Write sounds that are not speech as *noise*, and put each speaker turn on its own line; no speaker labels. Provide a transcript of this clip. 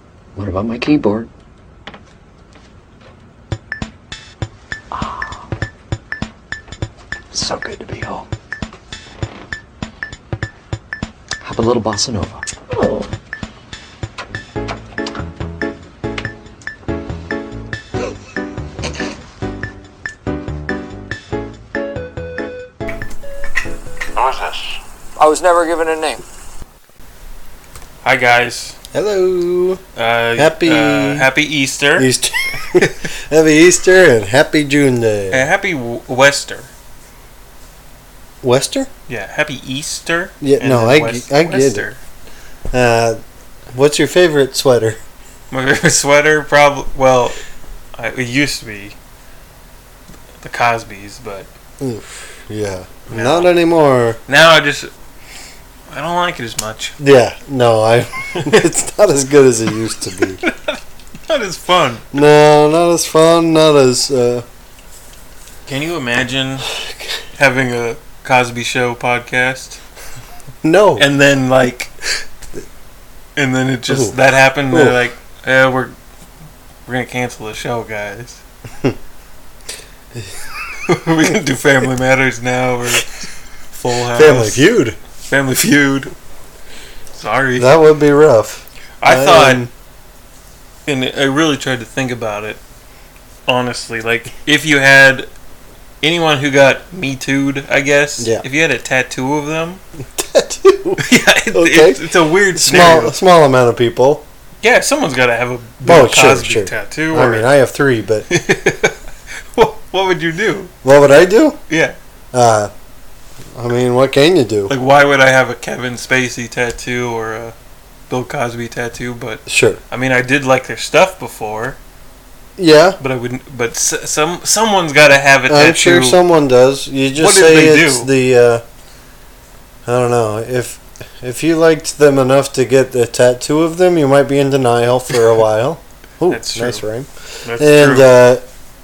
what about my keyboard? Ah, so good to be home. Have a little bossa nova.
Oh.
Who is this?
I was never given a name.
Hi guys.
Hello.
Uh,
Happy-
uh, happy Easter
Easter. *laughs* happy Easter and happy June Day.
and happy w- Wester.
Wester?
Yeah, happy Easter.
Yeah,
and
no,
then
I ge- I get it.
Wester.
Uh, what's your favorite sweater?
My *laughs* favorite sweater, probably. Well, I, it used to be the Cosby's, but
Oof. Yeah.
No.
Not anymore.
now I just I don't like it as much.
Yeah. No, I. *laughs* it's not as good as it used to be.
Not as fun.
No, not as fun. Not as. Uh,
Can you
*sighs*
imagine having a Cosby Show podcast
no.
and then like, and then it just
Ooh.
that happened?
Ooh.
They're like, yeah, we're we're gonna cancel the show, guys. *laughs* we can do Family Matters now or Full House.
Family Feud.
Family Feud. Sorry,
That would be rough.
I thought
*laughs* Um,
and I really tried to think about it honestly. Like, if you had anyone who got me too'd, I guess,
Yeah.
if you had a tattoo of them, *laughs*
tattoo.
yeah, it,
Okay.
it's, it's a weird
Small,
scenario.
small amount of people.
Yeah, someone's got to have a Bill
Oh, sure,
Cosby
sure.
tattoo. Or, *laughs*
I mean, I have three, but
what, what would you do?
what would I do?
Yeah,
Uh, I mean, what can you do?
like, why would I have a Kevin Spacey tattoo or a Bill Cosby tattoo? But
Sure.
I mean, I did like their stuff before,
Yeah,
but I wouldn't. But s- some someone's got to have a tattoo.
I'm sure someone does. You
What
just
did
say
they
it's
do?
the. Uh, I don't know if if you liked them enough to get the tattoo of them, you might be in denial for a
*laughs*
while. Ooh,
That's
nice
true.
rhyme.
That's
and
true.
uh,